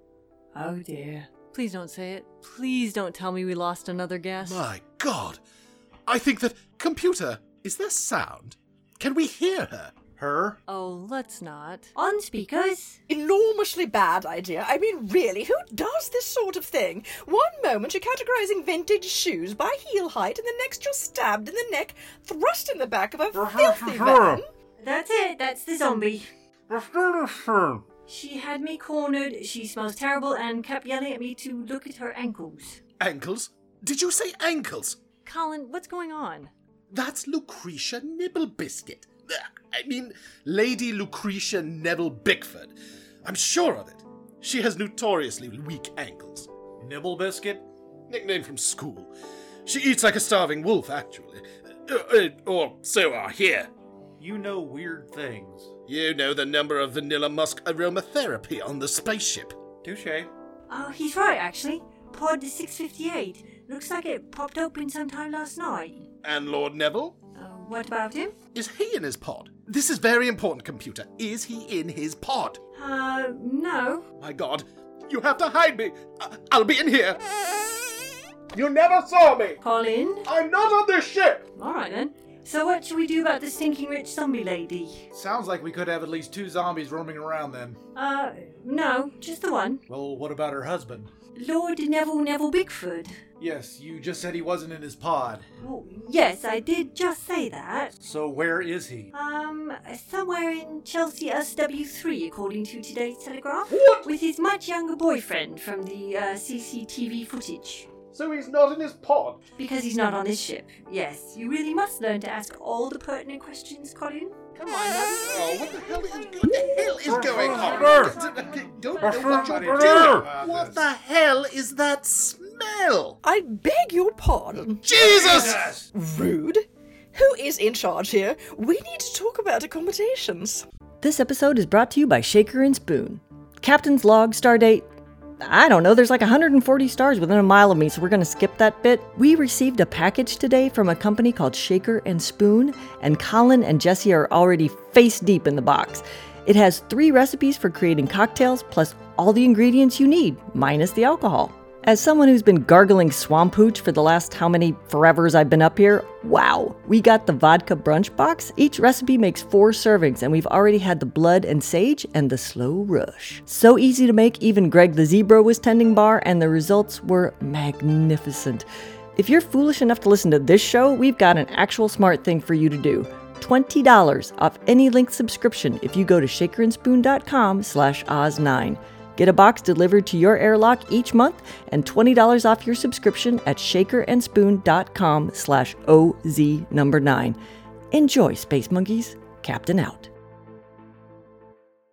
Oh dear. Please don't say it. Please don't tell me we lost another guest. My god! I think that. Computer, is there sound? Can we hear her? Her? Oh, let's not. On speakers. Enormously bad idea. I mean, really, who does this sort of thing? One moment you're categorizing vintage shoes by heel height, and the next you're stabbed in the neck, thrust in the back of a filthy man. That's it. That's the zombie. She had me cornered. She smells terrible and kept yelling at me to look at her ankles. Ankles? Did you say ankles? Colin, what's going on? That's Lucretia Nibble Biscuit. I mean, Lady Lucretia Neville Bickford. I'm sure of it. She has notoriously weak ankles. Nibble biscuit? Nickname from school. She eats like a starving wolf, actually. Uh, uh, or so I hear. You know weird things. You know the number of vanilla musk aromatherapy on the spaceship. Touche. Oh, he's right, actually. Pod 658. Looks like it popped open sometime last night. And Lord Neville? Uh, what about him? Is he in his pod? This is very important, computer. Is he in his pod? Uh, no. My god, you have to hide me. I- I'll be in here. You never saw me! Colin? I'm not on this ship! Alright then. So, what should we do about the stinking rich zombie lady? Sounds like we could have at least two zombies roaming around then. Uh, no, just the one. Well, what about her husband? Lord Neville Neville Bigford. Yes, you just said he wasn't in his pod. Well, yes, I did just say that. So where is he? Um, somewhere in Chelsea SW3, according to today's Telegraph. What? With his much younger boyfriend from the uh, CCTV footage. So he's not in his pod? Because he's not on this ship. Yes, you really must learn to ask all the pertinent questions, Colin. Come on, oh, what the hell is, what the hell is going on? Don't know what you're doing. What the hell is that smell? I beg your pardon. Jesus! Rude. Who is in charge here? We need to talk about accommodations. This episode is brought to you by Shaker and Spoon. Captain's log, stardate. I don't know, there's like 140 stars within a mile of me, so we're gonna skip that bit. We received a package today from a company called Shaker and Spoon, and Colin and Jesse are already face deep in the box. It has three recipes for creating cocktails, plus all the ingredients you need, minus the alcohol. As someone who's been gargling swamp hooch for the last how many forevers I've been up here, wow, we got the vodka brunch box. Each recipe makes four servings, and we've already had the blood and sage and the slow rush. So easy to make, even Greg the zebra was tending bar, and the results were magnificent. If you're foolish enough to listen to this show, we've got an actual smart thing for you to do. $20 off any linked subscription if you go to shakerandspoon.com slash oz9. Get a box delivered to your airlock each month and $20 off your subscription at shakerandspoon.com slash OZ number 9. Enjoy, Space Monkeys. Captain out.